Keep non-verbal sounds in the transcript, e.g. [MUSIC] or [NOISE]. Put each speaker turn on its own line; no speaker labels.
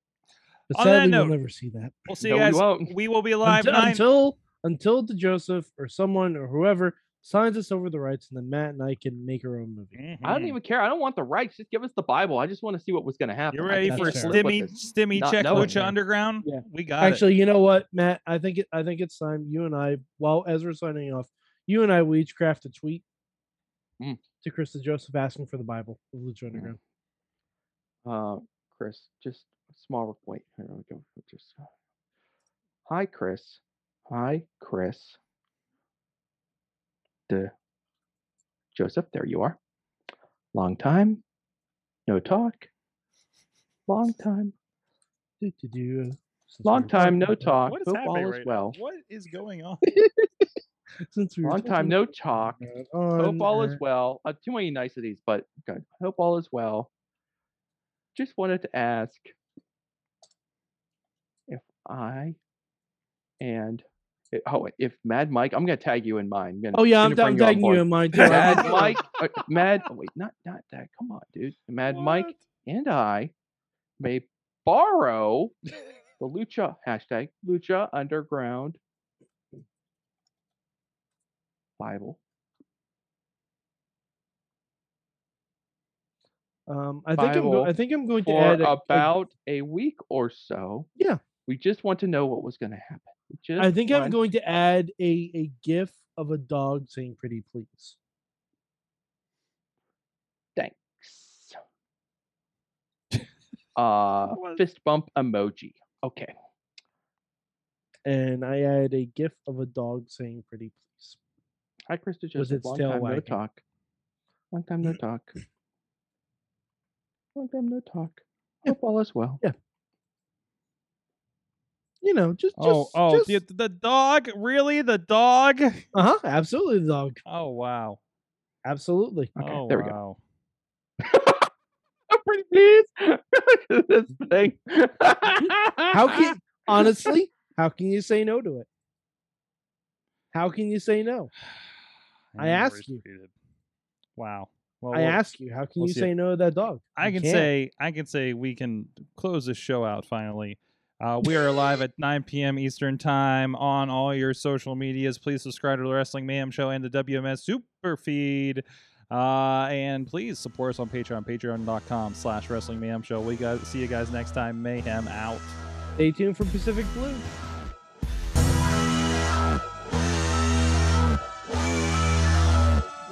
But
On that
sadly,
note-
we'll never see that.
We'll see
No,
you
we
guys.
won't.
We will be live
until,
nine.
until until the Joseph or someone or whoever signs us over the rights, and then Matt and I can make our own movie.
I don't
Mhm.
even care. I don't want the rights. Just give us the Bible. I just want to see what was going to happen.
You're
I
ready
can't
for
That's
live
fair.
with
Stimmy
this.
Stimmy
Not
Check
knowing.
Lucha Underground?
Yeah.
We got it.
Actually, you know what, Matt? I think it, I think it's time you and I, while as we're signing off, you and I we each craft a tweet
Hmm.
Mm.
to Krista Joseph asking for the Bible of Lucha Underground.
Uh, Chris, just a small wait. Here we go. We'll Just hi, Chris. Hi, Chris. The Joseph, there you are. Long time, no talk. Long time,
Do-do-do, uh, since we
long
were
time, no
talking-
talk.
what is
Hope
happening
all
right
is well.
now? What is going on?
Since we were
Long time,
talking
no
about Lucha
talk.
Underground
Hope
on
all is
air-
well. Uh, too many niceties, but good. Hope all is well. Just wanted to ask if I and i- oh, wait, if Mad Mike, I'm gonna tag you in mine. I'm gonna-
Oh yeah, I'm,
gonna bring
I'm
you on
tagging you,
board.
in
[LAUGHS]
mine too.
Mad
I'm- [LAUGHS]
Mad Mike, uh, Mad. Oh, wait, not not that. Come on, dude. Mad Mike and I may borrow the Lucha hashtag Lucha Underground Bible.
Um, I think I'm go- I
Bible
think I'm going to
for
add a- a-
about a week or so.
Yeah.
We just want to know what was going to happen. We Just
I think I'm
want-
going to add a a gif of a dog saying "pretty please."
Thanks. uh,
What?
fist bump emoji. Okay.
and I had a gif of a dog saying "pretty please."
Hi, Krista Joseph.
its
Long
tail
time no
wagging.
talk. Long time no talk.
[CLEARS THROAT]
Long time no talk.
Yeah.
Hope all is well.
You know, just
Oh,
just
oh,
just,
the, the dog? Really? The dog?
uh huh, absolutely, the dog,
Oh, wow.
absolutely.
Okay,
oh,
there we go.
wow.
I'm pretty pleased with [LAUGHS] this thing.
How
[LAUGHS]
can honestly? How can you say no to it? How can you say no? I
never
asked you.
retweeted. Wow. Well,
I
we'll-
ask you, how can
Oh, we'll
you
see.
say no to that dog?
I
You
can
can't.
say I can say we can close this show out finally. Uh, we are live at 9 p.m. Eastern Time on all your social medias. Please subscribe to the Wrestling Mayhem Show and the WMS Superfeed. Uh, and please support us on Patreon, patreon.com slash Wrestling Mayhem Show. We guys see you guys next time. Mayhem out.
Stay tuned for Pacific Blue.